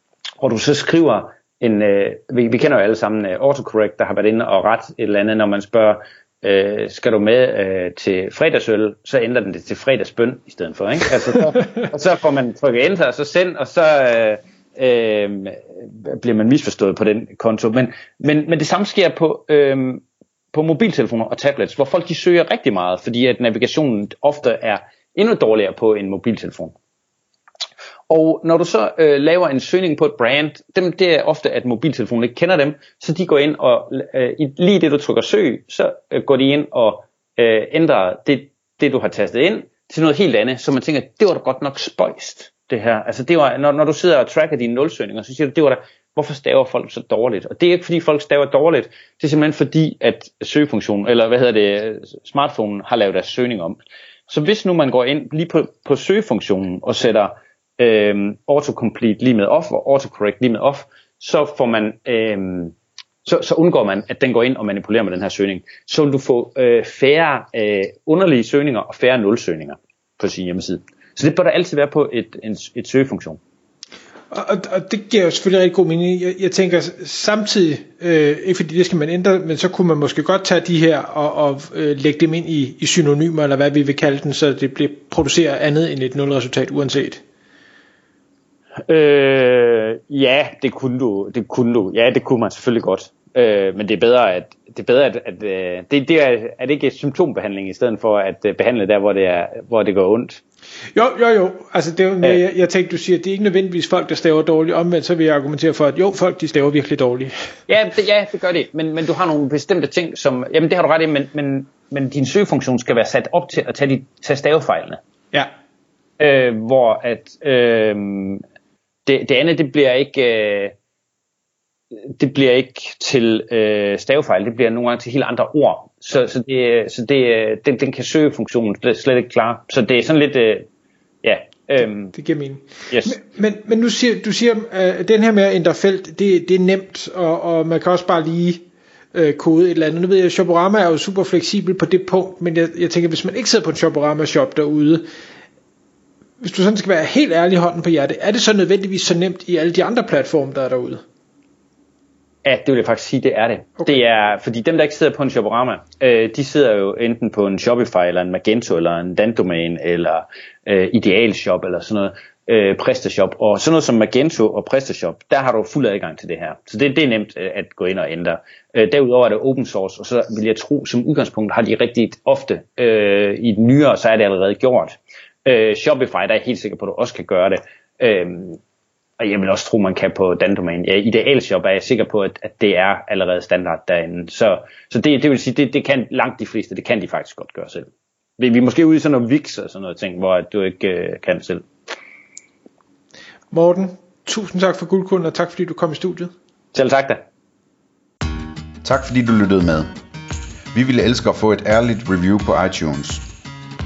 og du så skriver en, øh, vi, vi kender jo alle sammen øh, autocorrect, der har været inde og ret et eller andet, når man spørger, øh, skal du med øh, til fredagsøl, så ændrer den det til fredagsbøn i stedet for. Ikke? Altså, så, og så får man trykket enter, og så send, og så øh, øh, bliver man misforstået på den konto. Men, men, men det samme sker på, øh, på mobiltelefoner og tablets, hvor folk de søger rigtig meget, fordi at navigationen ofte er endnu dårligere på en mobiltelefon. Og når du så øh, laver en søgning på et brand, dem, det er ofte, at mobiltelefonen ikke kender dem, så de går ind og øh, lige det du trykker søg, så øh, går de ind og øh, ændrer det, det du har tastet ind til noget helt andet, så man tænker, det var da godt nok spøjst, det her. Altså det var, når, når du sidder og tracker dine nulsøgninger, så siger du, det var da, hvorfor staver folk så dårligt? Og det er ikke fordi folk staver dårligt, det er simpelthen fordi, at søgefunktionen, eller hvad hedder det, smartphonen har lavet deres søgning om. Så hvis nu man går ind lige på, på søgefunktionen og sætter øh, autocomplete lige med off og autocorrect lige med off, så får man øh, så, så undgår man, at den går ind og manipulerer med den her søgning. Så vil du få øh, færre øh, underlige søgninger og færre nulsøgninger på sin hjemmeside. Så det bør der altid være på et, en, et søgefunktion. Og, og det giver jo selvfølgelig rigtig god mening. Jeg, jeg tænker samtidig, øh, ikke fordi det skal man ændre, men så kunne man måske godt tage de her og, og øh, lægge dem ind i, i synonymer, eller hvad vi vil kalde den, så det bliver produceret andet end et nulresultat uanset. Øh, ja, det kunne du. Det kunne du. Ja, det kunne man selvfølgelig godt. Øh, men det er bedre, at, det er bedre, at, at øh, det, det er, er det ikke symptombehandling i stedet for at øh, behandle der, hvor det, er, hvor det går ondt. Jo, jo, jo. Altså, det er, jo, jeg, jeg tænkte, du siger, at det er ikke nødvendigvis folk, der staver dårligt. Omvendt så vil jeg argumentere for, at jo, folk de staver virkelig dårligt. Ja, det, ja, det gør det. Men, men du har nogle bestemte ting, som... Jamen, det har du ret i, men, men, men din søgefunktion skal være sat op til at tage, de, tage stavefejlene. Ja. Øh, hvor at... Øh, det, det andet, det bliver ikke... Øh, det bliver ikke til øh, stavefejl, det bliver nogle gange til helt andre ord. Så, så, det, så det, den, den kan søge funktionen slet ikke klar. Så det er sådan lidt, øh, ja. Øhm, det giver mening. Yes. Men, men, men nu siger du siger, øh, den her med at ændre felt, det, det er nemt, og, og man kan også bare lige øh, kode et eller andet. Nu ved jeg, Shoporama er jo super fleksibel på det punkt, men jeg, jeg tænker, hvis man ikke sidder på en Shoporama shop derude, hvis du sådan skal være helt ærlig hånden på hjertet, er det så nødvendigvis så nemt i alle de andre platforme, der er derude? Ja, det vil jeg faktisk sige, det er det. Okay. Det er, fordi dem, der ikke sidder på en Shoporama, øh, de sidder jo enten på en Shopify, eller en Magento, eller en Dandomain, eller øh, Ideal Shop, eller sådan noget. øh, PrestaShop. Og sådan noget som Magento og PrestaShop, der har du fuld adgang til det her. Så det, det er nemt øh, at gå ind og ændre. Øh, derudover er det open source, og så vil jeg tro, som udgangspunkt har de rigtig ofte øh, i den nyere, så er det allerede gjort. Øh, Shopify, der er jeg helt sikker på, at du også kan gøre det. Øh, og jeg vil også tro, man kan på Dandomain. Ja, Idealshop er jeg sikker på, at, at det er allerede standard derinde. Så, så det, det vil sige, det, det kan langt de fleste, det kan de faktisk godt gøre selv. Vi, vi er måske ude i sådan noget VIX og sådan noget ting, hvor du ikke øh, kan selv. Morten, tusind tak for guldkunden, og tak fordi du kom i studiet. Selv tak da. Tak fordi du lyttede med. Vi ville elske at få et ærligt review på iTunes.